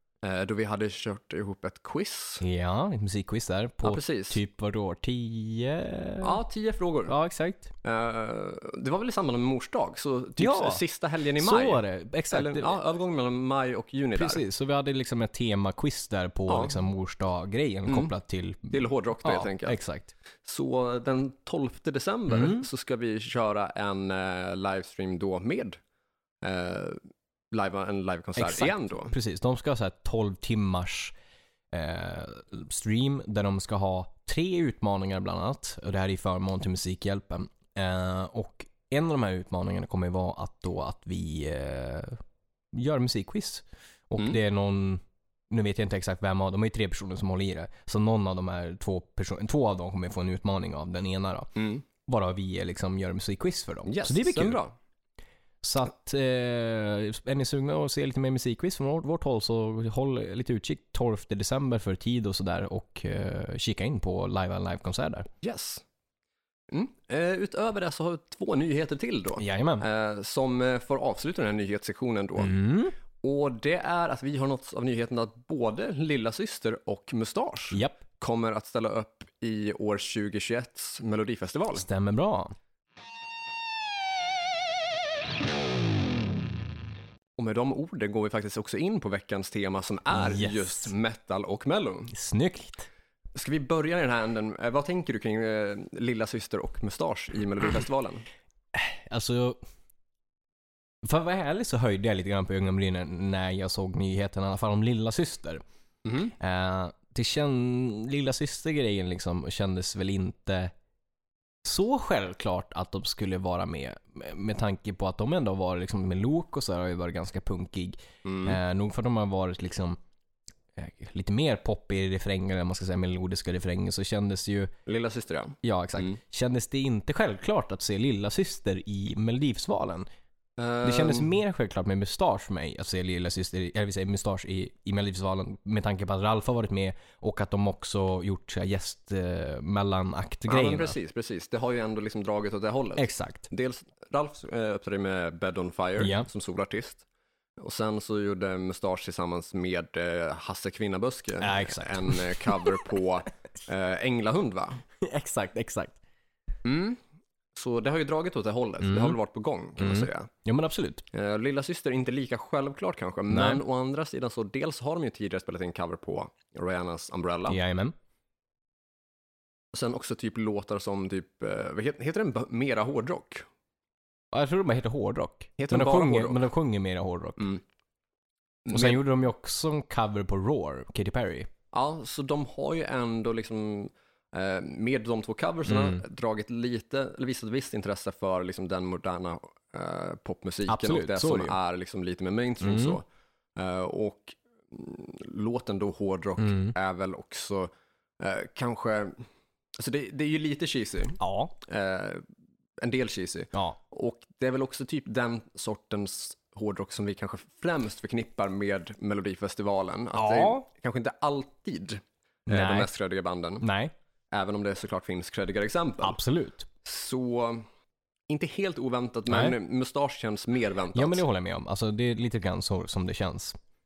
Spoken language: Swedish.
Eh, då vi hade kört ihop ett quiz. Ja, ett musikquiz där på Ja, precis. typ vadå, 10? Ja, tio frågor. Ja, exakt. Eh, det var väl i samband med mors dag, så typ Ja. sista helgen i maj. Så var det, exakt. Eller, Det- ja, övergången mellan maj och juni där. Precis, så vi hade liksom ett temaquiz där på Ja. Mm. liksom morsdag-grejen kopplat till... Till hårdrock då helt enkelt. exakt. Så den 12 december Mm. så ska vi köra en eh, livestream då med eh, live, en livekonsert Exakt. igen då. Precis, de ska ha så här 12 timmars eh, stream där de ska ha tre utmaningar bland annat. Och det här är i förmån till Musikhjälpen. Eh, och en av de här utmaningarna kommer ju vara att då att vi eh, gör musikquiz. Och Mm. det är någon, nu vet jag inte exakt vem av, de är ju tre personer som håller i det. Så någon av de här två personerna, två av dem kommer få en utmaning av den ena då. Mm. Bara vi eh, liksom gör musikquiz för dem. Yes, så det blir sen kul. Bra. Så att eh, är ni sugna att se lite mer musikquiz från vårt, vårt håll så håll lite utkik 12 december för tid och sådär och eh, kika in på live and live-konsert där. Yes. Mm. Eh, utöver det så har vi två nyheter till då. Jajamän. Eh, som eh, får avsluta den här nyhetssektionen då. Mm. Och det är att vi har nåtts av nyheten att både lilla syster och Mustasch Japp, kommer att ställa upp i år 2021s Melodifestival. stämmer bra. Och med de orden går vi faktiskt också in på veckans tema som är Yes. just metal och mello. Snyggt. Ska vi börja i den här änden? Eh, Vad tänker du kring eh, lilla syster och Mustasch i Melodifestivalen? Alltså, för att vara ärlig så höjde jag lite grann på ögonbrynen när jag såg nyheten, i alla fall om lilla syster. Mhm. Eh, det känn, lilla syster-grejen liksom kändes väl inte så självklart att de skulle vara med. med- Med tanke på att de ändå var liksom med Lok och så här har ju varit ganska punkig. Mm. Eh, nog för att de har varit liksom eh, lite mer poppig i refränger, eller man ska säga melodiska refränger, så kändes det ju, Lilla syster ja. ja exakt, Mm. kändes det inte självklart att se lilla syster i Melodifestivalen. Det kändes Ehm, mer självklart med mustasch för mig att se lilla syster, eller vi säger mustasch i, i Melodifestivalen med tanke på att Ralf har varit med och att de också gjort så här gäst eh, mellanakt Ja, men grejerna. precis, precis. Det har ju ändå liksom dragit åt det hållet. Exakt. Dels Ralf eh, uppträdde med Bed on Fire Ja. som solartist. Och sen så gjorde Mustasch tillsammans med eh, Hasse Kvinnaböske Ja, exakt. en eh, cover på eh, Änglahund va? exakt, exakt. Mm. Så det har ju dragit åt det hållet. Det Mm. har väl varit på gång kan man säga. Ja men absolut. Eh, Lilla syster är inte lika självklart kanske, men å andra sidan så dels har de ju tidigare spelat in cover på Rihannas Umbrella. Jajamän. Och sen också typ låtar som typ, eh, vad heter, heter den, B- Mera Hårdrock? Ja, Jag tror de bara heter hårdrock. Heter men, de de bara sjunger, hårdrock? men de sjunger mera hårdrock. Mm. Och sen Men- gjorde de ju också en cover på Roar, Katy Perry. Ja, så de har ju ändå liksom eh, med de två coverserna Mm. dragit lite, eller visat visst intresse för liksom den moderna eh, popmusiken Absolut, och det så som är det ju. är liksom lite mer mainstream Mm. så. Eh, och mm, låten då hårdrock Mm. är väl också eh, kanske, alltså det, det är ju lite cheesy, Ja. eh, en del cheesy. Ja. Och det är väl också typ den sortens hårdrock som vi kanske främst förknippar med Melodifestivalen. Att det Ja. är kanske inte alltid eh, de Nej. Mm. mest creddiga banden, Nej, även om det såklart finns creddigare exempel. absolut. Så inte helt oväntat, men Nej. mustasch känns mer väntat. Ja men det håller jag med om. Alltså det är lite grann så som det känns.